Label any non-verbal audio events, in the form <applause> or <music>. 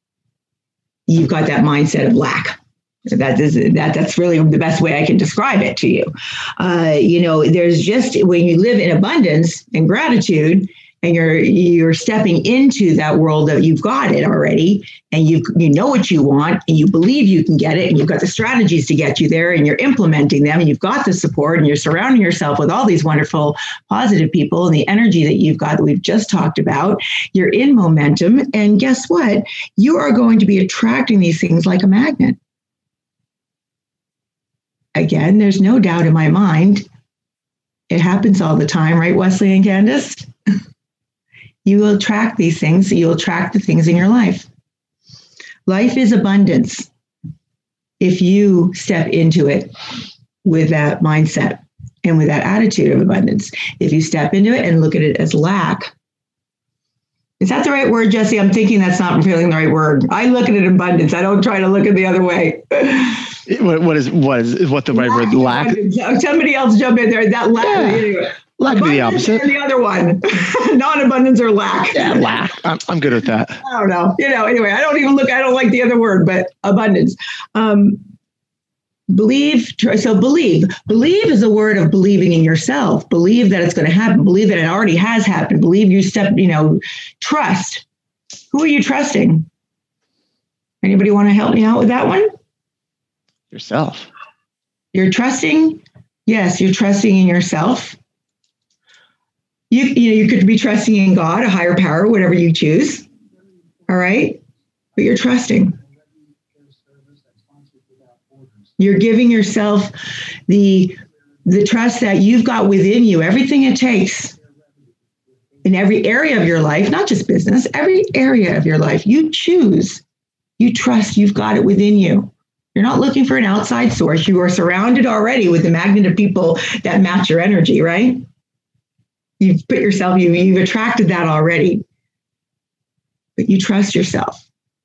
you've got that mindset of lack. That is that that's really the best way I can describe it to you. Uh, you know, there's just when you live in abundance and gratitude, and you're you're stepping into that world that you've got it already and you you know what you want and you believe you can get it and you've got the strategies to get you there and you're implementing them and you've got the support and you're surrounding yourself with all these wonderful positive people and the energy that you've got that we've just talked about you're in momentum and guess what? You are going to be attracting these things like a magnet. Again there's no doubt in my mind. It happens all the time right wesley and candace you will attract these things, you'll attract the things in your life. Life is abundance if you step into it with that mindset and with that attitude of abundance. If you step into it and look at it as lack, is that the right word, Jesse? I'm thinking that's not feeling the right word. I look at it abundance. I don't try to look at the other way. what, what is what is what the right lack word? Lack. Somebody else jump in there. That lack. Yeah. Lack be the opposite. And the other one, <laughs> non-abundance or lack. Yeah, lack. I'm, I'm good with that. I don't know. You know. Anyway, I don't even look. I don't like the other word, but abundance. Um, believe. So believe. Believe is a word of believing in yourself. Believe that it's going to happen. Believe that it already has happened. Believe you step. You know, trust. Who are you trusting? Anybody want to help me out with that one? Yourself. You're trusting. Yes, you're trusting in yourself you you know you could be trusting in God, a higher power, whatever you choose. All right, but you're trusting. You're giving yourself the the trust that you've got within you, everything it takes in every area of your life, not just business, every area of your life. You choose. You trust you've got it within you. You're not looking for an outside source. You are surrounded already with the magnet of people that match your energy, right? You've put yourself, you, you've attracted that already. But you trust yourself.